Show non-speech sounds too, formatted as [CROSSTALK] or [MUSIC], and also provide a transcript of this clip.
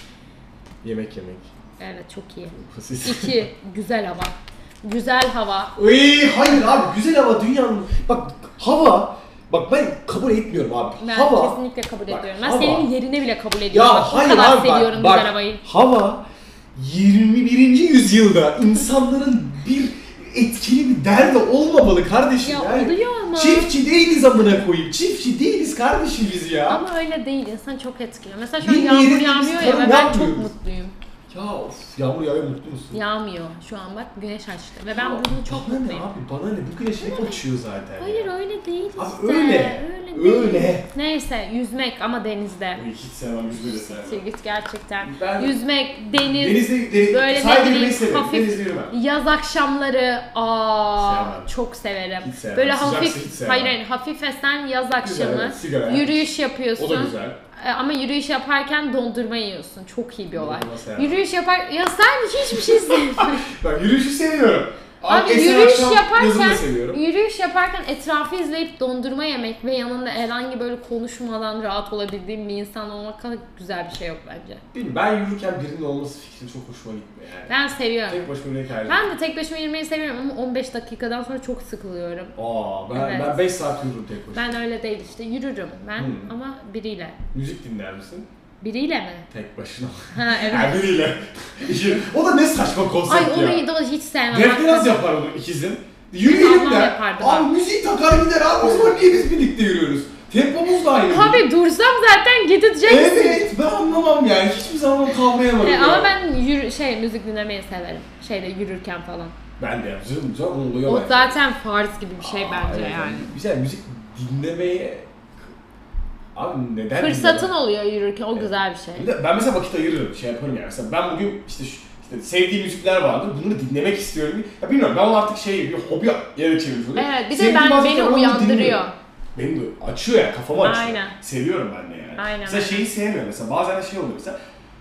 Yemek yemek. Evet çok iyi. [LAUGHS] Basit. İki. Güzel hava. Güzel hava. Iy, hayır abi güzel hava dünyanın. Bak hava. Bak ben kabul etmiyorum abi. Ben hava. kesinlikle kabul Bak, ediyorum. Ben hava. senin yerine bile kabul ediyorum. Ya Bak, bu hayır kadar abi bak, seviyorum bak, güzel havayı. Hava 21. yüzyılda insanların bir etkili bir derdi olmamalı kardeşim. Ya yani. oluyor ama. Çiftçi değiliz amına koyayım. Çiftçi değiliz kardeşim biz ya. Ama öyle değil. İnsan çok etkiliyor. Mesela şu an Yeni yağmur yerimiz yağmıyor ya ve tarım ben çok yapmıyoruz. mutluyum. Ya of yağmur yağıyor mutlu musun? Yağmıyor şu an bak güneş açtı ve ben bunu çok bana ne mutluyum. abi bana ne bu güneş hep açıyor zaten. Hayır öyle değil işte. Abi öyle. Öyle değil. Öyle. Neyse yüzmek ama denizde. Hiç sevmem yüzme de sevmem. Git gerçekten. Ben- Yüzmek, deniz, Denizde, deniz, Böyle sadece ne yürümeyi bileyim, severim. hafif- Denizde yürümem. Yaz akşamları aa Sevmem. çok severim. Hiç sevmem. Böyle Sıcaksa hiç hafif sevmem. hayır hayır hafif esen yaz akşamı evet, sigara. yürüyüş yapıyorsun. O da güzel. E, Ama yürüyüş yaparken dondurma yiyorsun. Çok iyi bir olay. Dondurma sevmem. Yürüyüş yapar ya sen hiçbir şey sevmiyorsun. [LAUGHS] Ben yürüyüşü seviyorum. Abi Esen yürüyüş Akşam yazını yaparken da seviyorum. yürüyüş yaparken etrafı izleyip dondurma yemek ve yanında herhangi böyle konuşmadan rahat olabildiğim bir insan olmak kadar güzel bir şey yok bence. Bilmiyorum, ben yürürken birinin olması fikri çok hoşuma gitmiyor yani. Ben seviyorum. Tek başıma yürüyerek tercih Ben de tek başıma yürümeyi seviyorum ama 15 dakikadan sonra çok sıkılıyorum. Aa ben Evet. ben 5 saat yürürüm tek başıma. Ben öyle değil işte yürürüm ben Hmm. ama biriyle. Müzik dinler misin? Biriyle mi? [LAUGHS] Tek başına. [LAUGHS] Ha evet. Erdem'iyle. İki- o da ne saçma konsept Ay ya. orayı da hiç sevmem. Defteraz hakikaten. yapar onu ikizim. Ablam Yürüyelim der. yapardı bak. Abi müziği takar gider abi o zaman niye biz birlikte yürüyoruz? Tempomuz da aynı. Abi dursam zaten gideceksin. Evet ben anlamam yani hiçbir zaman kavrayamadım. E, ya. ama ben yürü, şey müzik dinlemeyi severim. Şeyde yürürken falan. Ben de yapacağım canım oluyor. O bence. zaten farz gibi bir şey Aa, bence evet, yani. Güzel şey, müzik dinlemeye... Abi neden Fırsatın dinlemem? oluyor yürürken o Evet. güzel bir şey. Bir de ben mesela vakit ayırırım şey yaparım yani. Mesela ben bugün işte, şu- işte sevdiğim müzikler vardı. Bunları dinlemek istiyorum. Ya bilmiyorum ben onu artık şey bir hobi yere çevirmiş oluyor. Evet bir de Sevdiğim ben bazı beni şarkıları uyandırıyor. dinliyorum. Beni de açıyor ya kafamı açıyor. Aynen. Seviyorum ben de yani. Aynen, Mesela aynen. şeyi sevmiyorum mesela bazen de şey oluyor mesela